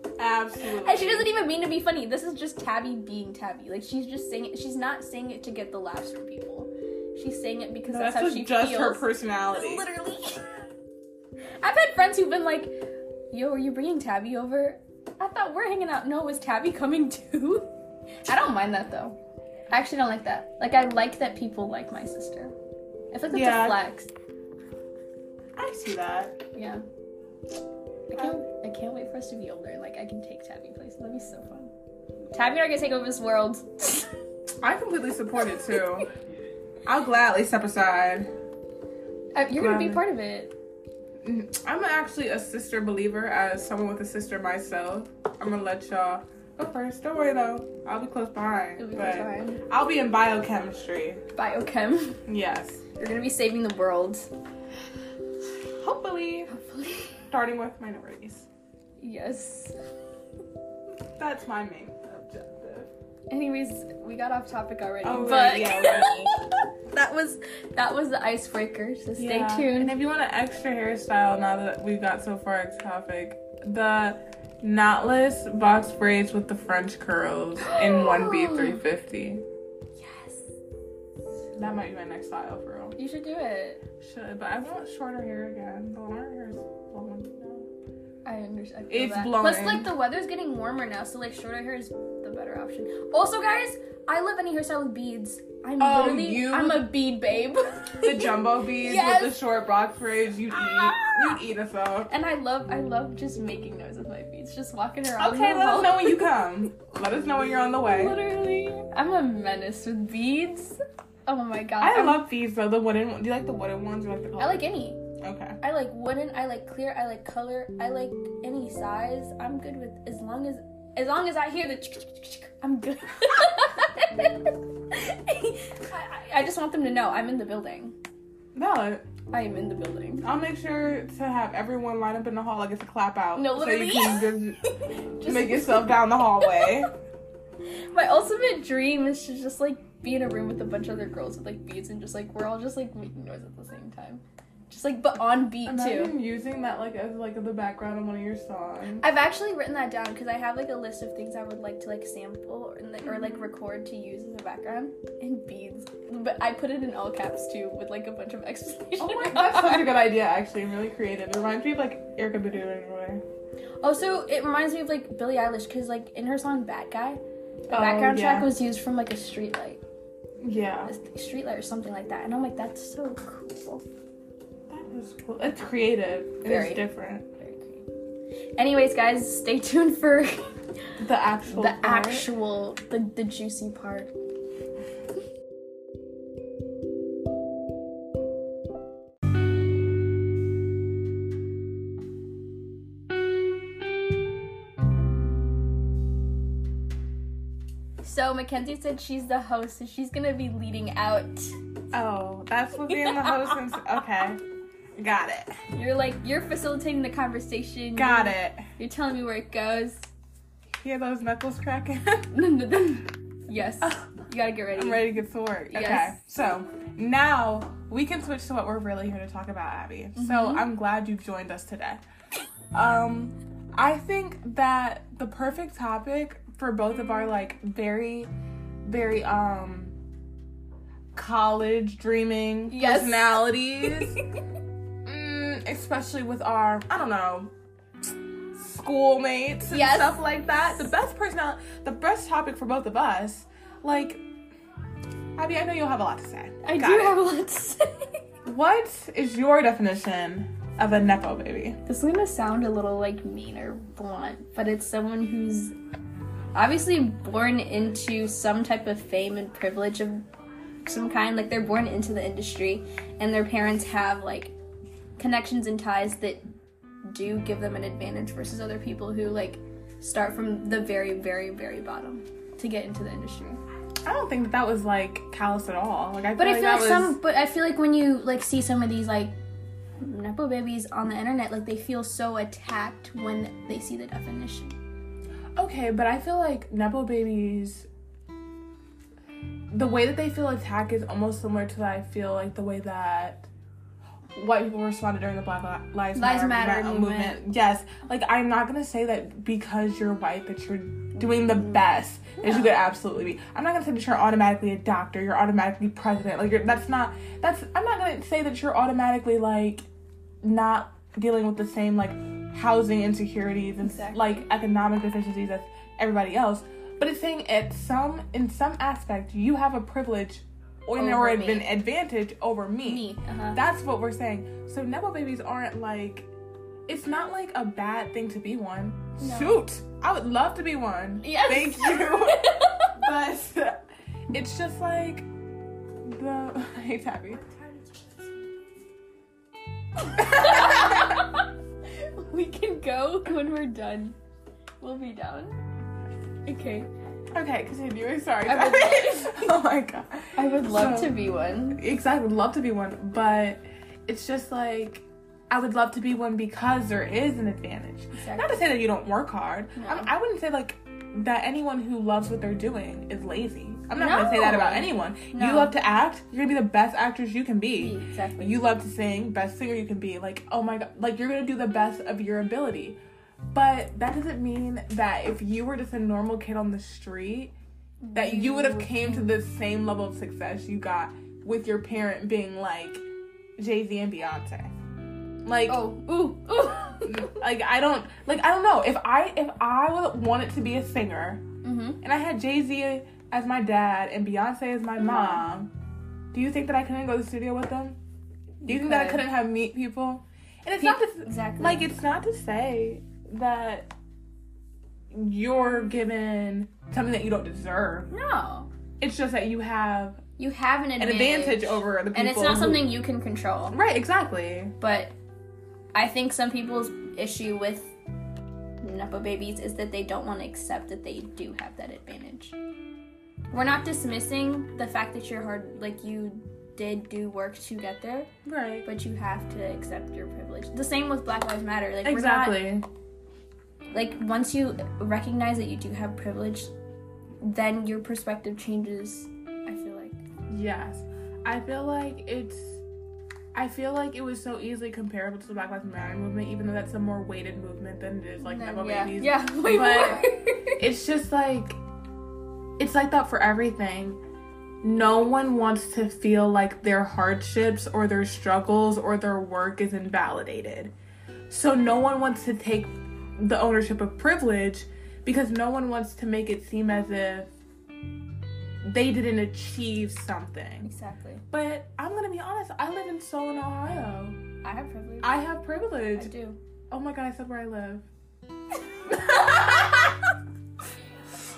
absolutely. and she doesn't even mean to be funny. This is just Tabby being Tabby. Like she's just saying it. She's not saying it to get the laughs from people. She's saying it because No, that's, that's how just, she just feels. her personality. Literally. I've had friends who've been like, yo, are you bringing Tabby over? I thought we're hanging out. No, is Tabby coming too? I don't mind that though. I actually don't like that. Like, I like that people like my sister. I feel like that's Yeah. a flex. I see that. Yeah. I can't, I can't wait for us to be older and like I can take Tabby places. That'd be so fun. Tabby and I are gonna take over this world. I completely support it too. I'll gladly step aside. Uh, You're gonna be Um, part of it. Mhm. I'm actually a sister believer as someone with a sister myself. I'm gonna let y'all go first. Don't worry though. I'll be close behind. It'll be but fine. I'll be in biochemistry. Biochem. Yes. You're gonna be saving the world. Hopefully, Hopefully. starting with minorities. Yes. That's my main objective. Anyways, we got off topic already, Oh, but right, yeah, right. that was that was the icebreaker. So stay Yeah. And tuned. if you want an extra hairstyle, now that we've got so far ex topic, the knotless box braids with the French curls in one B three fifty. Yes, That might be my next style for real. you should do it. Should, but I want shorter hair again. The longer hair is blowing. down. I understand. I feel It's that. blowing. Plus, like the weather's getting warmer now, so like shorter hair is the better option. Also, guys, I love any hairstyle with beads. I'm Oh, literally you- I'm a bead babe. The jumbo beads Yes. with the short box braids, you'd eat. Ah! You'd eat us up. and I love I love just making noise with my beads, just walking around. Okay, the let us mall. know when you come. Let us know when you're on the way. Literally, I'm a menace with beads. Oh my god, I I'm- love these though. The wooden. one- Do you like the wooden ones or like the? I like any. Okay. I like wooden, I like clear, I like color, I like any size. I'm good with as long as as long as I hear the I'm good. I, I, I just want them to know I'm in the building. No, I am in the building. I'll make sure to have everyone line up in the hall like it's a clap out. No, literally. So you can just Just- make yourself down the hallway. My ultimate dream is to just like be in a room with a bunch of other girls with like beats and just like we're all just like making noise at the same time. Just like but on beat too. Imagine using that like as like the background on one of your songs. I've actually written that down because I have like a list of things I would like to like sample or, like, or like Mm-hmm. record to use as a background and beads. But I put it in all caps too with like a bunch of exclamation. Oh my, marks. that's such a good idea. Actually, and really creative. It reminds me of like Erica Badu in a way. Also, it reminds me of like Billie Eilish because like in her song "Bad Guy," the Oh, background yeah. track was used from like a street light, Yeah, a street light or something like that, and I'm like, that's so cool. that is cool. It's creative. and Very. It's different. Very cool. Anyways, guys, stay tuned for The actual. the part. actual, the the juicy part. So Mackenzie said she's the host, so she's gonna be leading out. Oh, that's what being the host. Since okay, got it. You're like you're facilitating the conversation. Got it. You're telling me where it goes. Hear those knuckles cracking? yes. You gotta get ready. Ah. I'm ready to get to work. Okay. Yes. So now we can switch to what we're really here to talk about, Abby. So Mm-hmm. I'm glad you've joined us today. Um, I think that the perfect topic for both of our like very, very um college dreaming Yes. personalities. mm, especially with our, I don't know, schoolmates and Yes. stuff like that. The best personality, the best topic for both of us. Like, Abby, I know you'll have a lot to say. I Got do it. have a lot to say. What is your definition of a nepo baby? This is gonna sound a little like mean or blunt, but it's someone who's obviously born into some type of fame and privilege of some kind. Like they're born into the industry, and their parents have like connections and ties that do give them an advantage versus other people who like start from the very, very, very bottom. to get into the industry. I don't think that that was like callous at all. Like I feel But like I feel that like was, some. But I feel like when you like see some of these like nepo babies on the internet, like they feel so attacked when they see the definition. Okay, but I feel like nepo babies. The way that they feel attacked is almost similar to I feel like the way that white people responded during the Black Li- Lives, Lives Matter Yes, like I'm not gonna say that because you're white that you're doing the best as you could absolutely be. I'm not gonna say that you're automatically a doctor. You're automatically president. Like you're, that's not. That's I'm not gonna say that you're automatically like not dealing with the same like housing insecurities and Exactly. like economic deficiencies as everybody else. But it's saying at some in some aspect you have a privilege or an Over or me. an advantage over me. Me, uh-huh. That's what we're saying. So nepo babies aren't like it's not like a bad thing to be one. No. Shoot, I would love to be one. Yes. Thank you. but it's just like the hey Tabby. we can go when we're done. We'll be down. Okay. Okay, continuing. Sorry. I would Tabby. oh my god. I would love So- to be one. Exactly, would love to be one, but it's just like I would love to be one because there is an advantage. Not to say that you don't work hard. No. I'm, I wouldn't say like that anyone who loves what they're doing is lazy. I'm not gonna say that No. about anyone. No. You love to act. You're gonna be the best actress you can be. Exactly. You love to sing. Best singer you can be. Like oh my god. Like you're gonna do the best of your ability. But that doesn't mean that if you were just a normal kid on the street, that you would have came to the same level of success you got with your parent being like Jay Z and Beyonce. Like Oh, ooh, ooh. like I don't like I don't know if I if I wa- wanted to be a singer mm-hmm. and I had Jay Z as my dad and Beyonce as my mom, do you think that I couldn't go to the studio with them? Do you think that I could. couldn't have meet people? And it's not to, Exactly. like it's not to say that you're given something that you don't deserve. No. It's just that you have You have an an advantage. advantage over the people. And it's not who- something you can control. right. Exactly. But I think some people's issue with Nepo babies is that they don't want to accept that they do have that advantage. We're not dismissing the fact that you're hard, like you did do work to get there, Right. but you have to accept your privilege. The same with Black Lives Matter. Like we're not- Exactly. like once you recognize that you do have privilege then your perspective changes i feel like Yes. I feel like it's I feel like it was so easily comparable to the Black Lives Matter movement, even though that's a more weighted movement than it is like Nepo yeah Babies. yeah way But- more. It's just like it's like that for everything. No one wants to feel like their hardships or their struggles or their work is invalidated. So no one wants to take the ownership of privilege because no one wants to make it seem as if they didn't achieve something. exactly But I'm gonna be honest, I live in Solon, Ohio. i have privilege I have I privilege. do Oh my god, I said where I live.